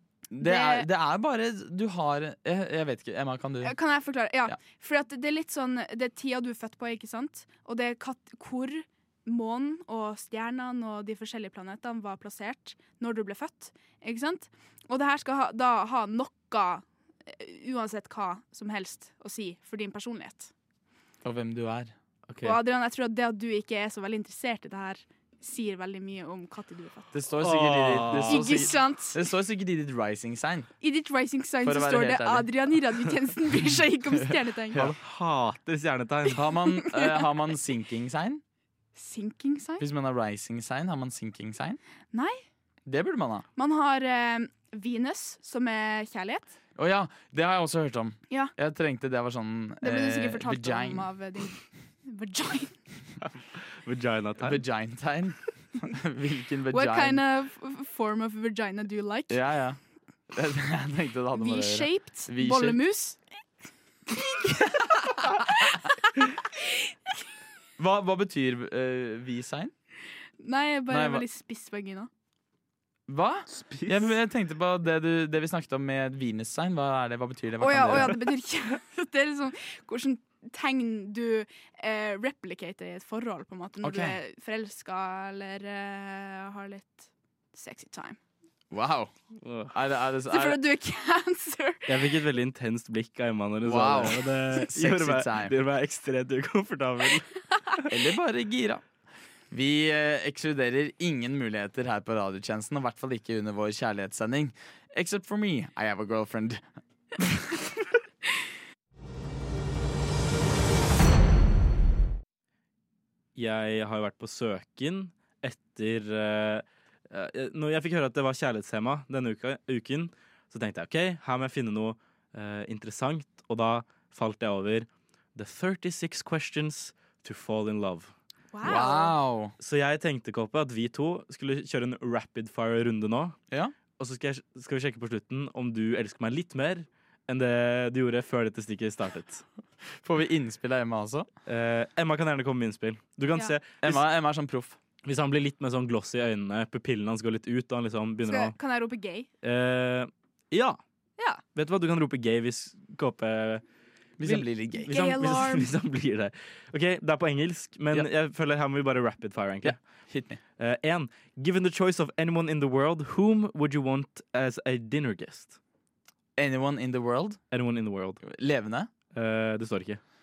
det, er, det er bare Du har jeg, jeg vet ikke. Emma, kan du Kan jeg forklare? Ja. Ja. For at det er litt sånn Det er tida du er født på, ikke sant? Og det er kat hvor månen og stjernene og de forskjellige planetene var plassert når du ble født. Ikke sant? Og det her skal ha, da ha noe, eh, uansett hva som helst, å si for din personlighet. Og hvem du er. Ok. Og Adrian, jeg tror at det at du ikke er så veldig interessert i det her, sier veldig mye om når du er født. Det står sikkert i ditt, det står Ikke sikkert, sant? det står sikkert i ditt rising sign. I ditt Rising Sign For å så være står det helt ærlig. Adrian i radiotjenesten bryr seg ikke om stjernetegn. Ja. Han hater stjernetegn. Har man, eh, har man sinking sign? Sinking sign? Hvis man har rising sign, har man sinking sign? Nei. Det burde man ha. Man har eh, Venus, som er kjærlighet. Å ja, det har jeg også hørt om. Ja. Jeg trengte det var sånn Det ble du sikkert eh, fortalt vagin- om av eh, din Vagina. Vaginategn. Vagin-tegn. Hvilken vagin? What kind of form of vagina do you like? Ja, ja. Jeg tenkte det hadde med det å gjøre. V-shaped? V-shaped. Bollemus? Hva, hva betyr eh, V-sign? Nei, bare Nei, hva- veldig spiss vagina. Hva? Jeg, jeg tenkte på det, du, det vi snakket om med Venus-sign. Hva, er det, hva betyr det? Å Hva ja, kan å ja, det det betyr ikke Det er liksom hvordan tegn du eh, replicater i et forhold, på en måte, når Ok. du er forelska eller eh, har litt sexy time. gjøre? Wow. Åh. Er det, er det, Så er for det, at du er cancer Jeg fikk et veldig intenst blikk av Emma når hun sa det. Wow. Og det Sexy gjorde meg, time. det gjorde meg ekstremt ukomfortabel. eller bare gira? Vi eh, ekskluderer ingen muligheter her på radiotjenesten, og i hvert fall ikke under vår kjærlighetssending. Except for me, I have a girlfriend. Jeg har jo vært på søken etter eh, eh, Når jeg fikk høre at det var kjærlighetstema denne uka, uken, så tenkte jeg OK, her må jeg finne noe eh, interessant. Og da falt jeg over The 36 Questions to Fall in Love. Wow. Så jeg tenkte, Kåpe, at vi to skulle kjøre en rapid fire-runde nå. Ja. Og så skal, jeg, skal vi sjekke på slutten om du elsker meg litt mer enn det du gjorde før dette stikket startet. Får vi innspill av Emma også? Eh, Emma kan gjerne komme med innspill. Du kan Ja. se, hvis, Emma, Emma er sånn proff. hvis han blir litt mer sånn gloss i øynene, pupillene hans går litt ut, og han liksom begynner Skal, Kan jeg rope gay? å eh, ja. Ja. Vet du hva, du kan rope gay hvis KP Hvis Vil- jeg blir litt gay. hvis han, Gay hvis, alarm. hvis han blir det. OK, det er på engelsk, men Ja. jeg føler her må vi bare rapid fire, egentlig. Ja. Hit me. Eh, En, Given the choice of anyone in the world, whom would you want as a dinner guest? Anyone in the world? Anyone in the world. Levende? Eh, det står ikke.